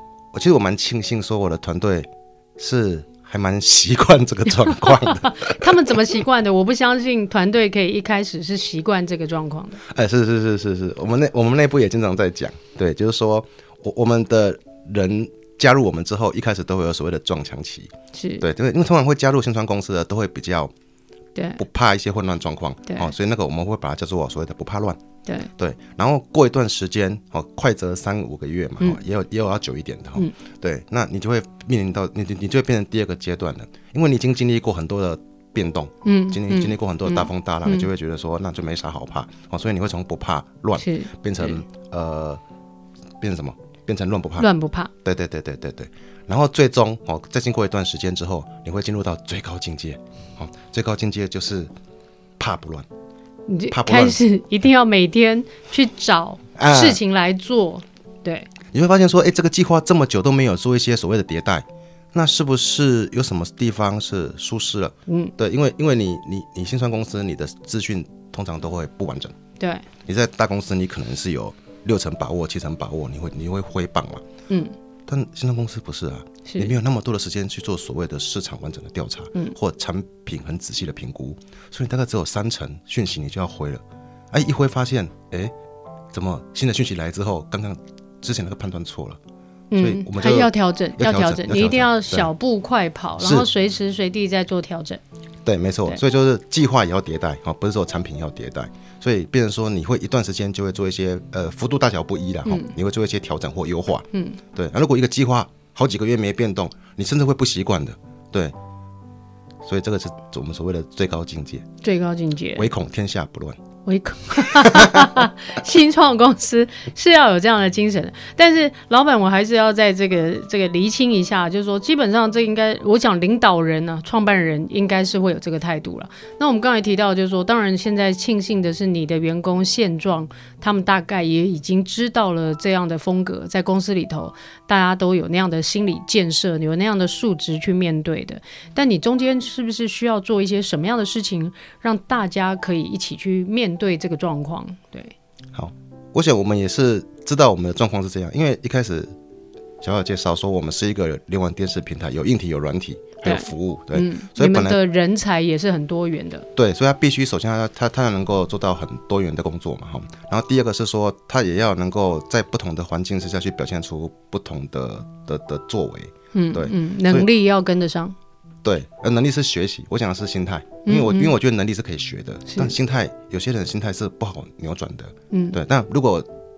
我其实我蛮庆幸说我的团队是还蛮习惯这个状况的，他们怎么习惯的？我不相信团队可以一开始是习惯这个状况的。哎，是是是是是，我们内我们内部也经常在讲，对，就是说我我们的人加入我们之后，一开始都会有所谓的撞墙期，是对，因为因为通常会加入新创公司的都会比较对不怕一些混乱状况，对哦，所以那个我们会把它叫做所谓的不怕乱。对，对，然后过一段时间，哦，快则三五个月嘛，哦，也有也有要久一点的，哦，嗯对，那你就会面临到你你你就会变成第二个阶段了，因为你已经经历过很多的变动，嗯，经历嗯经历过很多的大风大浪，嗯你就会觉得说那就没啥好怕，哦，所以你会从不怕乱是变成呃变成什么？变成乱不怕，乱不怕，对对对对对对。然后最终哦，再经过一段时间之后，你会进入到最高境界，哦，最高境界就是怕不乱，你就怕不乱开始一定要每天去找啊事情来做。对，你会发现说，哎，这个计划这么久都没有做一些所谓的迭代，那是不是有什么地方是疏失了？嗯，对，因为因为你你你新创公司，你的资讯通常都会不完整。对，你在大公司，你可能是有六成把握、七成把握，你会你会挥棒嘛？嗯，但新创公司不是啊，你没是有那么多的时间去做所谓的市场完整的调查，嗯，或产品很仔细的评估，所以大概只有三成讯息你就要回了，哎，一回发现，哎，怎么新的讯息来之后，刚刚之前那个判断错了，所以嗯我，们还就要调整，要调调整要你一定调整要对小步快跑，然是后随时随地在做调整。对，没错对，所以就是计划也要迭代哈、哦，不是说产品要迭代，所以变成说你会一段时间就会做一些呃幅度大小不嗯一啦哈、哦你会做一些调整或优化，嗯，对。那如果一个计划好几个月没变动，你甚至会不习惯的，对。所以这个是我们所谓的最高境界，最高境界，唯恐天下不乱。唯恐 新创公司是要有这样的精神的。但是老板，我还是要在这个这个厘清一下，就是说，基本上这应该，我讲领导人呢、创办人应该是会有这个态度了。那我们刚才提到，就是说，当然现在庆幸的是，你的员工现状，他们大概也已经知道了这样的风格，在公司里头，大家都有那样的心理建设，有那样的数值去面对的。但你中间是不是需要做一些什么样的事情，让大家可以一起去面对这个状况？对，我想我们也是知道我们的状况是这样，因为一开始小小介绍说我们是一个联网电视平台，有硬体、有软体，还有对服务，对，嗯，所以你们本来的人才也是很多元的，对，所以他必须首先他他他要能够做到很多元的工作嘛哈，然后第二个是说他也要能够在不同的环境之下去表现出不同的的的作为，嗯，对嗯，所以能力要跟得上，对，呃，能力是学习，我讲的是心态，嗯因为我因为我觉得能力是可以学的，但心态有些人心态是不好扭转的，嗯，对，但如果